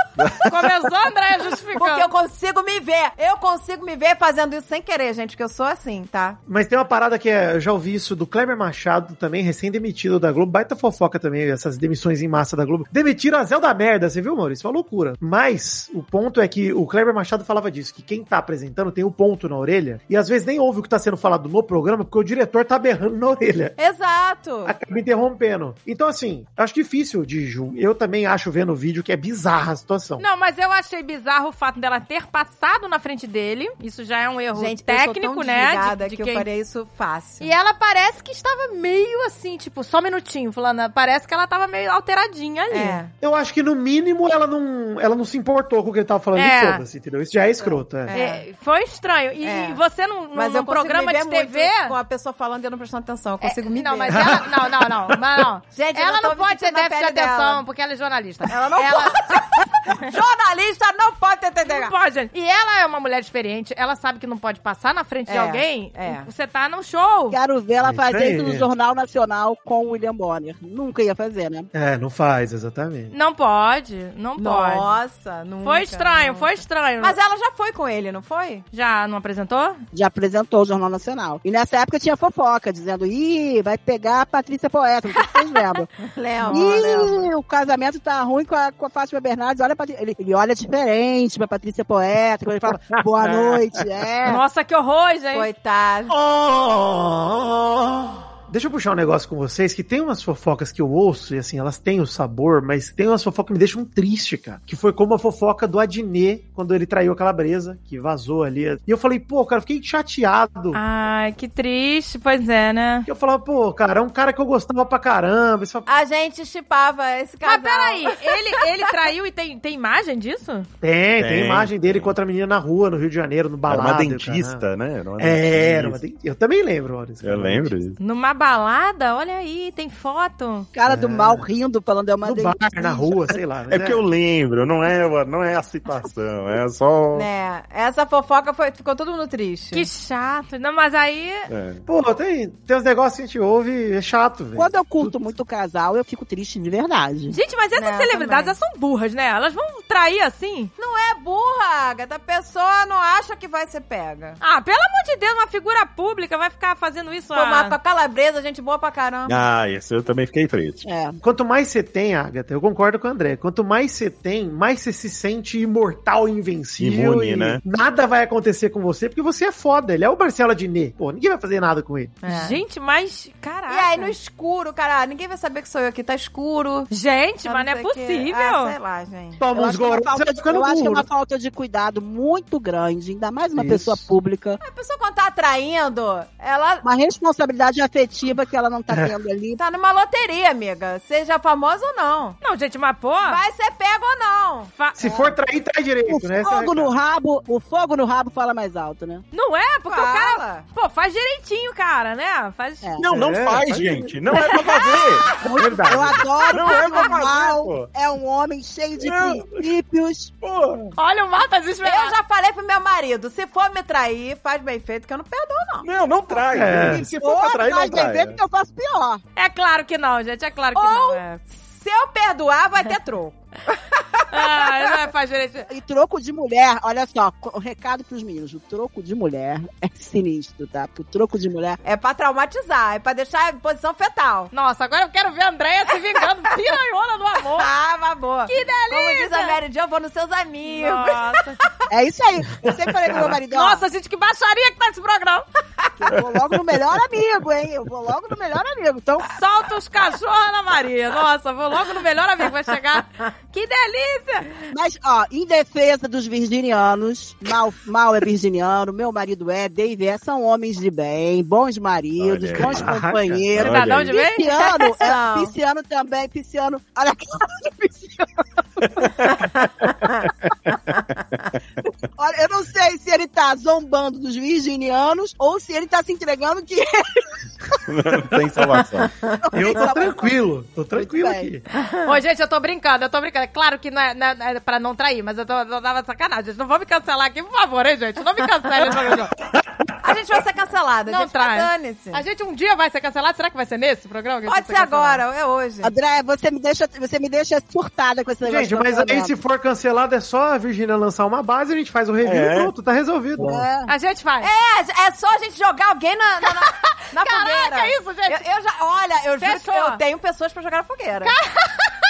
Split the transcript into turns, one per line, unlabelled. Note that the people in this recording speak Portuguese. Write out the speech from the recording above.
Começou a Andréia
Porque eu
justificando.
consigo me ver. Eu consigo me ver fazendo isso sem querer, gente, que eu sou assim, tá?
Mas tem uma parada que é, eu já ouvi isso do Kleber Machado também, recém-demitido da Globo. Baita fofoca também, essas demissões em massa da Globo. Demitiram a Zelda Merda, você viu, Maurício? Isso é uma loucura. Mas o ponto é que o Kleber Machado falava disso, que quem tá apresentando tem um ponto na orelha, e às vezes nem ouve o que tá sendo falado no programa, porque o diretor tá berrando na orelha.
Exato.
Acaba interrompendo. Então, assim, acho difícil de julgar. Eu também acho vendo o vídeo que é bizarra a situação.
Não, mas eu achei bizarro o fato dela ter passado na frente dele. Isso já é um erro
Gente, técnico, eu sou
técnico,
tão
né?
desligada que
quem-
eu faria isso fácil.
E ela parece que estava meio assim, tipo, só um minutinho, fulana. Parece que ela estava meio alteradinha ali.
É.
Eu acho que, no mínimo, ela não, ela não se importou com o que ele tava falando.
É.
E foda-se, entendeu? Isso já é escroto, é.
É.
É, foi estranho. E
É.
você num,
Mas
num
eu consigo
programa
me ver
de TV.
muito com a pessoa falando e eu não prestando atenção. Eu consigo me
não,
ver.
mas ela. Não, não, não. Mas não.
Gente, eu
ela
não tô
não,
me
pode ter
sentindo na
déficit de
pele
atenção,
dela.
porque ela é jornalista.
Ela não pode. Jornalista não pode ter TDAH.
Não pode, gente. E ela é uma mulher experiente, ela sabe que não pode passar na frente de
É,
alguém.
é.
Você tá num show.
Quero ver ela
É Isso
fazer
aí.
isso no Jornal Nacional com o William Bonner. Nunca ia fazer, né?
É, não faz, exatamente.
Não pode, não pode.
Nossa, nunca.
foi estranho,
nunca.
foi estranho.
Mas ela já foi com ele, não foi?
Já não apresentou?
Já apresentou o Jornal Nacional. E nessa época tinha fofoca, dizendo, ih, vai pegar a Patrícia Poeta, não sei se vocês lembram.
Léo.
Ih, o casamento tá ruim com a, com a Fátima Bernardes, olha olha pra, ele, ele olha diferente pra Patrícia Poeta, quando ele fala boa noite, é.
Nossa, que horror, gente.
Coitado.
Oh! Deixa eu puxar um negócio com vocês, que tem umas fofocas que eu ouço, e assim, elas têm o sabor, mas tem umas fofocas que me deixam triste, cara. Que foi como a fofoca do Adnet, quando ele traiu a Calabresa, que vazou ali. E eu falei, pô, cara, eu fiquei chateado.
Ah. Ai, que triste, pois é, né?
Eu falava, pô, cara, é um cara que eu gostava pra caramba. é- Esse
A gente chipava esse casal.
Mas peraí, ele, ele traiu e tem, tem imagem disso?
Tem, tem,
Tem,
imagem dele com outra menina na rua, no Rio de Janeiro, no
Era
balado.
uma dentista, né? Era uma
É, era uma
dentista.
dentista. Eu também lembro, Maurício.
Eu lembro disso.
Numa balada? Olha aí, tem foto.
Cara do mal rindo, falando é uma
No bar,
delícia.
na rua, sei lá. né? mas
É porque eu lembro, não é, não é a situação, é só.
Né, essa fofoca foi, ficou todo mundo triste.
Que chato. Não, mas aí.
É.
Pô, tem, tem uns negócios que a gente ouve, e é chato, velho.
Quando eu curto muito o casal, eu fico triste de verdade.
Gente, mas essas
Não,
celebridades
também.
elas são burras, né? Elas vão trair assim?
Não é burra, Agatha. A pessoa não acha que vai ser pega.
Ah, pelo amor de Deus, uma figura pública vai ficar fazendo isso.
Pô, mas
Ah,
com a calabresa, gente boa pra caramba.
Ah, esse eu também fiquei triste.
É.
Quanto mais você tem, Agatha, eu concordo com o André. Quanto mais você tem, mais você se sente imortal, invencível.
Imune,
e
né?
Nada vai acontecer com você, porque você é foda. Ele é o Marcelo Adnet. Pô, ninguém vai fazer nada com ele.
É.
Gente, mas.
E
Caraca.
aí, no escuro, cara, ninguém vai saber que sou eu aqui, tá escuro.
Gente,
Eu
mas não é
sei o quê.
possível.
Ah, sei lá, gente.
Toma
Eu
uns
acho que é uma
goros, você
falta
vai
de-
ficando
eu acho que é uma
burro.
falta de cuidado muito grande, ainda mais uma
Isso.
pessoa pública.
A pessoa quando tá atraindo, ela
Uma responsabilidade afetiva que ela não tá tendo ali.
tá numa loteria, amiga. Seja famosa ou não.
Não, gente, mas pô.
Vai ser pega ou não.
fa-
Se for trair, trai direito,
O
né? Essa é a
fogo no rabo, o fogo no rabo fala mais alto, né?
Não é? Porque o cara.
Fala.
Pô, faz direitinho, cara, né? Faz.
É.
Não, não
É,
faz,
faz-
gente. Não é pra fazer.
Verdade.
Eu adoro
Não
que
é
o
pra fazer,
Mal
pô.
é um homem cheio de
Não.
princípios.
Pô,
Olha o mal tá
Eu
desesperado.
já falei pro meu marido, se for me trair, faz bem feito, que eu não perdoo, não.
não, não trai.
É.
Se for pra trair, não
Mas tem
trai.
vezes que eu faço pior.
É claro que não, gente. É claro que
Ou-
não. É.
Se eu perdoar, vai ter troco.
Ah, não é faz direitinho.
E troco de mulher, olha só, co- um recado pros meninos, o troco de mulher é sinistro, tá? Porque o troco de mulher
É pra traumatizar, é pra deixar em posição fetal.
Nossa, agora eu quero ver a Andréia se vingando. Piranhona do amor.
Ah, babô.
Que delícia!
Como diz a Mary Jo, eu vou nos seus amigos.
Nossa.
é isso aí. Eu sempre falei pro meu marido, ó,
Nossa, gente, que baixaria que tá esse programa.
que eu vou logo no melhor amigo, hein? Eu vou logo no melhor amigo. Então,
Solta os cachorros, Ana Maria. Nossa, vou logo no melhor amigo, vai chegar. Que delícia!
Mas, ó, em defesa dos virginianos, mal, mal é virginiano, meu marido é, Dave é, são homens de bem, bons maridos,
Olha aí.
bons
Caraca.
companheiros.
Olha
Cidadão
aí.
Tá de bem?
Pisciano, é,
São.
pisciano também, pisciano. Olha a cara de pisciano. Olha, eu não sei se ele tá zombando dos virginianos ou se ele tá se entregando que
Não tem salvação.
Eu tô
Salvação.
tranquilo, tô tranquilo
Muito
aqui.
Ô, gente, eu tô brincando, eu tô brincando. É Claro que não é, não é- não é pra não trair, mas eu, tô, eu tava de sacanagem. Gente, não vou me cancelar aqui, por favor, hein, gente? Não me cancele. não.
A gente vai ser cancelada,
Não
gente.
trai.
Dane-se.
A gente um dia vai ser cancelado. Será que vai ser nesse programa? que a gente
Pode
vai
ser
cancelado?
agora, é hoje.
André, você me deixa, você me deixa surtada com esse negócio.
Gente,
do
mas aí
casamento.
se for cancelado, é só a Virgínia lançar uma base, a gente faz o review
É.
e pronto, tá resolvido.
É.
A gente vai.
É, é só a gente jogar alguém na, na, na, na fogueira.
Caraca, é isso, gente.
Eu, eu já, olha, eu juro que
Fechou.
eu tenho pessoas pra jogar na fogueira.